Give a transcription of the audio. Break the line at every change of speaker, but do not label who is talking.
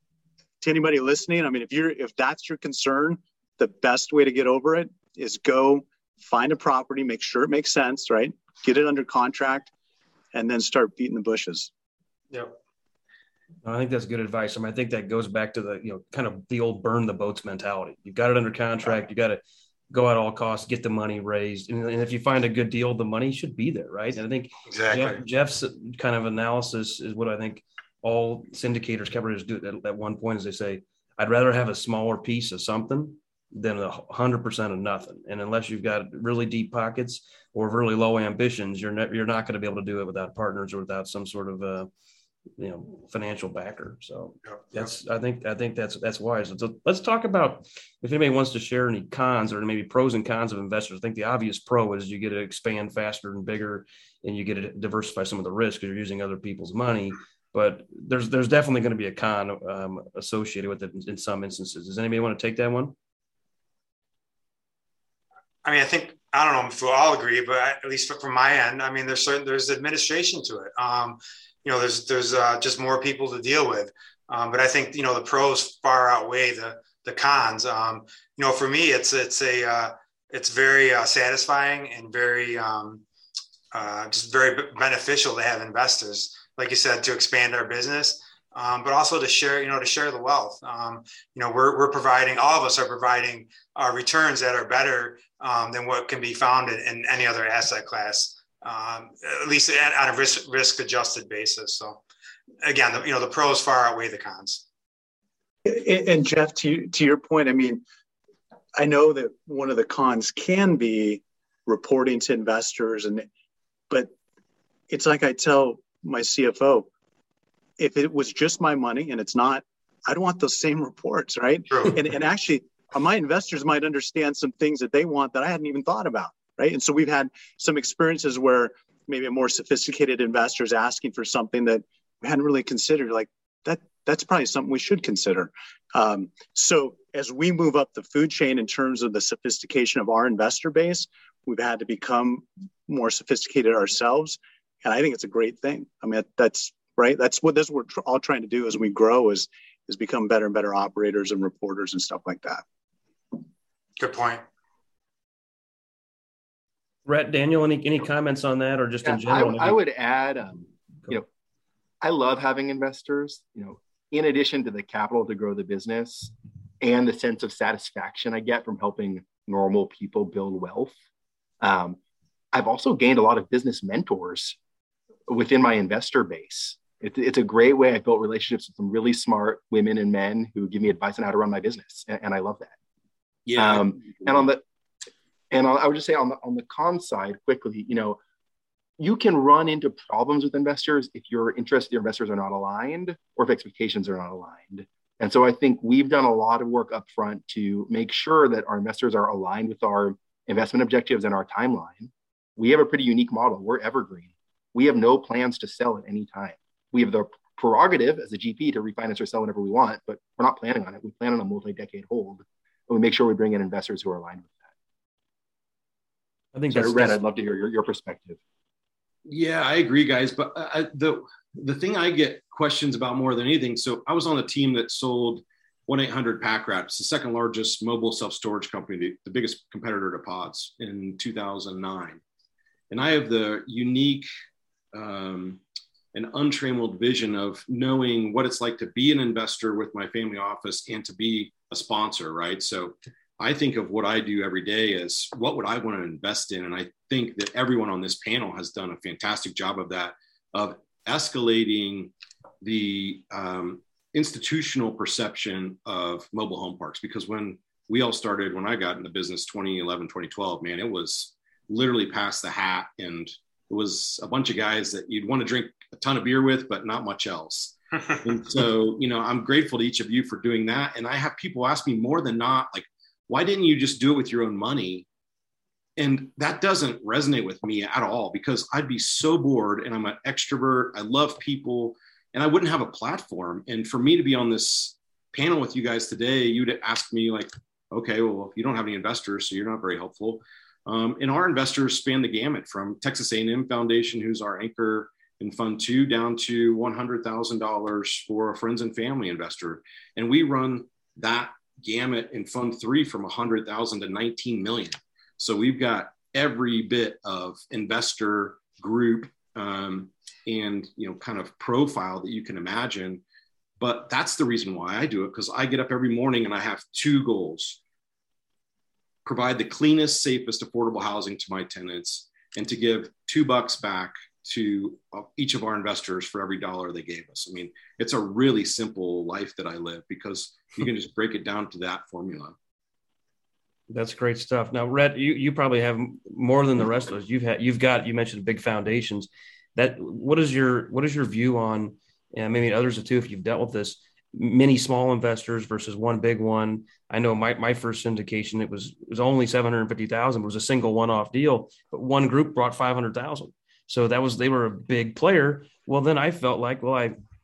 to anybody listening, I mean, if you're if that's your concern, the best way to get over it is go find a property, make sure it makes sense, right? Get it under contract, and then start beating the bushes.
Yep.
I think that's good advice. I mean, I think that goes back to the, you know, kind of the old burn the boats mentality. You've got it under contract. You got to go at all costs, get the money raised. And, and, if you find a good deal, the money should be there. Right. And I think
exactly.
Jeff, Jeff's kind of analysis is what I think all syndicators, companies do at, at one point is they say, I'd rather have a smaller piece of something than a hundred percent of nothing. And unless you've got really deep pockets or really low ambitions, you're not, you're not going to be able to do it without partners or without some sort of, uh, you know, financial backer. So that's, I think, I think that's, that's wise. So let's talk about if anybody wants to share any cons or maybe pros and cons of investors. I think the obvious pro is you get to expand faster and bigger and you get to diversify some of the risk because you're using other people's money but there's there's definitely going to be a con um, associated with it in, in, some instances. Does anybody want to take that one?
I mean, I think I don't know if we'll all agree, but at least from my end, I mean, there's certain there's administration to it. Um, you know, there's there's uh, just more people to deal with. Um, but I think you know the pros far outweigh the the cons. Um, you know, for me, it's it's a uh, it's very uh, satisfying and very um, uh, just very beneficial to have investors, like you said, to expand our business. Um, but also to share, you know, to share the wealth. Um, you know, we're, we're providing, all of us are providing uh, returns that are better um, than what can be found in, in any other asset class, um, at least on a risk, risk adjusted basis. So again, the, you know, the pros far outweigh the cons.
And, Jeff, to, to your point, I mean, I know that one of the cons can be reporting to investors and, but it's like I tell my CFO, if it was just my money and it's not, I'd want those same reports, right?
True.
And, and actually, my investors might understand some things that they want that I hadn't even thought about, right? And so we've had some experiences where maybe a more sophisticated investor is asking for something that we hadn't really considered. Like that, that's probably something we should consider. Um, so as we move up the food chain in terms of the sophistication of our investor base, we've had to become more sophisticated ourselves, and I think it's a great thing. I mean, that's right. That's what that's what we're all trying to do as we grow is is become better and better operators and reporters and stuff like that.
Good point.
Rhett, Daniel, any any comments on that, or just yeah, in general?
I, I would add, um, you know, I love having investors. You know, in addition to the capital to grow the business and the sense of satisfaction I get from helping normal people build wealth, um, I've also gained a lot of business mentors within my investor base. It, it's a great way. I've built relationships with some really smart women and men who give me advice on how to run my business, and, and I love that.
Yeah.
Um, and on the and I would just say on the on the con side, quickly, you know, you can run into problems with investors if your interests, your investors are not aligned, or if expectations are not aligned. And so I think we've done a lot of work upfront to make sure that our investors are aligned with our investment objectives and our timeline. We have a pretty unique model. We're evergreen. We have no plans to sell at any time. We have the prerogative as a GP to refinance or sell whenever we want, but we're not planning on it. We plan on a multi-decade hold and we make sure we bring in investors who are aligned with.
I think
so that's Rhett. I'd love to hear your, your perspective.
Yeah, I agree, guys. But uh, I, the the thing I get questions about more than anything. So I was on a team that sold one eight hundred Pack Rat. It's the second largest mobile self storage company, the, the biggest competitor to Pods in two thousand nine. And I have the unique um, and untrammeled vision of knowing what it's like to be an investor with my family office and to be a sponsor, right? So I think of what I do every day as what would I want to invest in? And I think that everyone on this panel has done a fantastic job of that, of escalating the um, institutional perception of mobile home parks. Because when we all started, when I got in the business 2011, 2012, man, it was literally past the hat. And it was a bunch of guys that you'd want to drink a ton of beer with, but not much else and so, you know, I'm grateful to each of you for doing that. And I have people ask me more than not, like, why didn't you just do it with your own money? And that doesn't resonate with me at all because I'd be so bored and I'm an extrovert. I love people and I wouldn't have a platform. And for me to be on this panel with you guys today, you'd ask me, like, okay, well, you don't have any investors, so you're not very helpful. Um, and our investors span the gamut from Texas A&M Foundation, who's our anchor in fund two down to $100,000 for a friends and family investor. And we run that gamut in fund three from 100,000 to 19 million. So we've got every bit of investor group um, and you know kind of profile that you can imagine but that's the reason why i do it because i get up every morning and i have two goals provide the cleanest safest affordable housing to my tenants and to give two bucks back to uh, each of our investors for every dollar they gave us i mean it's a really simple life that i live because you can just break it down to that formula
that's great stuff. Now, Rhett, you, you probably have more than the rest of us. You've had you've got you mentioned big foundations. That what is your what is your view on and maybe others too if you've dealt with this many small investors versus one big one. I know my, my first syndication it was it was only seven hundred fifty thousand. It was a single one off deal, but one group brought five hundred thousand. So that was they were a big player. Well, then I felt like well I